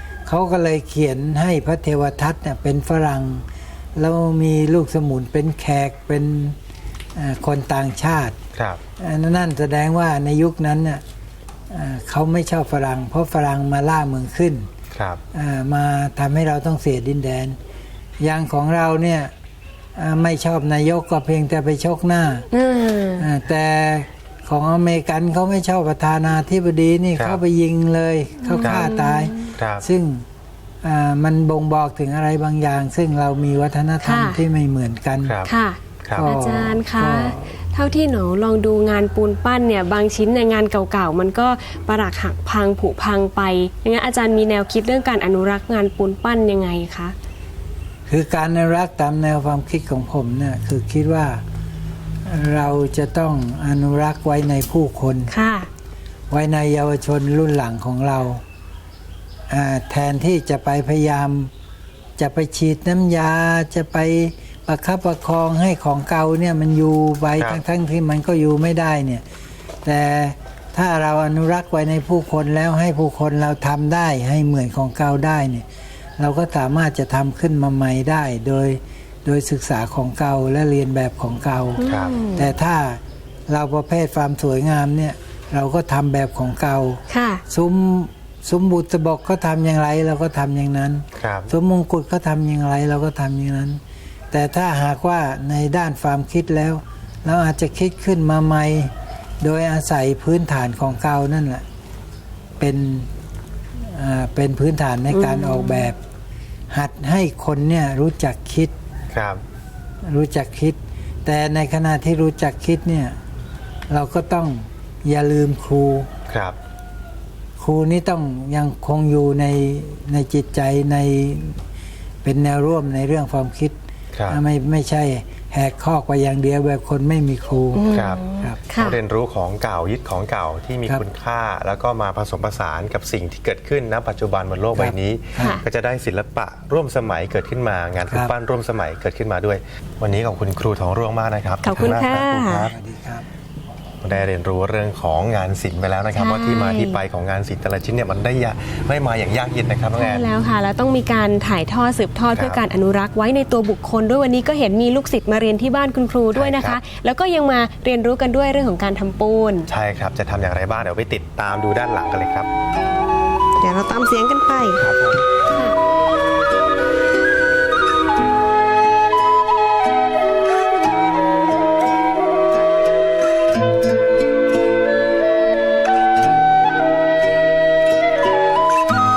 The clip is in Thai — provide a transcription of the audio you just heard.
เขาก็เลยเขียนให้พระเทวทัตเนี่ยเป็นฝรั่งแล้วมีลูกสมุนเป็นแขกเป็นอ่าคนต่างชาติครับอันนั่นแสดงว่าในยุคนั้นน่ะอ่าเขาไม่ชอบฝรั่ง เพราะฝรั่งมาล่าเมืองขึ้นครับอ่ามาทำให้เราต้องเสียดินแดนอย่างของเราเนี่ยอ่า ไม่ชอบนายกก็เพียงแต่ไปชกหน้าอืมอ่าแต่ขของอเมริกันเขาไม่ชอบประธานาธิบดีนี่ครับเขาไปยิงเลยเขาฆ่าตายครับซึ่งอ่ามันบ่งบอกถึงอะไรบางอย่าง ซึ่งเรามีวัฒนธรรมค่ะที่ไม่เหมือนกันครับค่ะครับก็อาจารย์คะก็เท่าที่หนูลองดูงานปูนปั้นเนี่ยบางชิ้นในยงานเก่าๆ มันก็ประหลักหักพังผุพังไปอย่างนั้นอาจารย์มีแนวคิดเรื่องการอนุรักษ์งานปูนปั้นยังไงคะ คือการอนุรักษ์ตามแนวความคิดของผมเนี่ยคือคิดว่าเราจะต้องอนุรักษ์ไว้ในผู้คนค่ะไว้ในเยาวชนรุ่นหลังของเราอ่าแทนที่จะไปพยายาม จะไปฉีดน้ำยาจะไปประคับประคองให้ของเก่าเนี่ยมันอยู่ไปครับทั้งๆที่มันก็อยู่ไม่ได้เนี่ย แต่ถ้าเราอนุรักษ์ไว้ในผู้คนแล้วให้ผู้คนเราทำได้ให้เหมือนของเก่าได้เนี่ย เราก็สามารถจะทำขึ้นมาใหม่ได้ โดยโดยศึกษาของเก่าและเรียนแบบของเก่าครับแต่ถ้าเราประเภทความสวยงามเนี่ยเราก็ทำแบบของเก่าค่ะซุ้มซุ้มบุตรบกเขาทำอย่างไรเราก็ทำอย่างนั้นครับซุ้มมงกุฎเขาทำอย่างไรเราก็ทำอย่างนั้น แต่ถ้าหากว่าในด้านความคิดแล้ว เราอาจจะคิดขึ้นมาใหม่ โดยอาศัยพื้นฐานของเก่านั่นแหละเป็นอ่าเป็นพื้นฐานในการออกแบบ หัดให้คนเนี่ยรู้จักคิดครับ รู้จักคิด แต่ในขณะที่รู้จักคิดเนี่ยเราก็ต้องอย่าลืมครูครับ ครูนี่ต้องยังคงอยู่ในในจิตใจในเป็นแนวร่วมในเรื่องความคิด ครับไม่ไม่ใช่แหกข้อกไปอย่างเดียวแบบคนไม่มีครูครับครับค่ะเขาเรียนรู้ของเก่ายึดของเก่าที่มีครับคุณค่า แล้วก็มาผสมผสานกับสิ่งที่เกิดขึ้นณปัจจุบันบนโลกครับใบนี้ค่ะก็จะได้ศิลปะร่วมสมัยเกิดขึ้นมางานครับรูปปั้นร่วมสมัยเกิดขึ้นมาด้วย วันนี้ขอบคุณครูทองร่วงมากนะครับขอบคุณมากค่ะรับสวัสดีครับ ได้เรียนรู้เรื่องของงานศิลป์ไปแล้วนะครับ ใช่ ว่าที่มาที่ไปของงานศิลป์แต่ละชิ้นเนี่ยมันได้ยาได้มาอย่างยากเย็นนะครับน้องแอใช่น แล้วค่ะ แล้วต้องมีการถ่ายทอดสืบทอดครับเพื่อการอนุรักษ์ไว้ในตัวบุคคล ด้วยวันนี้ก็เห็นมีลูกศิษย์มาเรียนที่บ้านคุณครูด้วยนะใช่ครัคะ บ แล้วก็ยังมาเรียนรู้กันด้วยเรื่องของการทำปูน ใช่ครับ จะทำอย่างไรบ้างเดี๋ยวไปติดตามดูด้านหลังกันเลยครับ เดี๋ยวเราตามเสียงกันไป ครับผมก็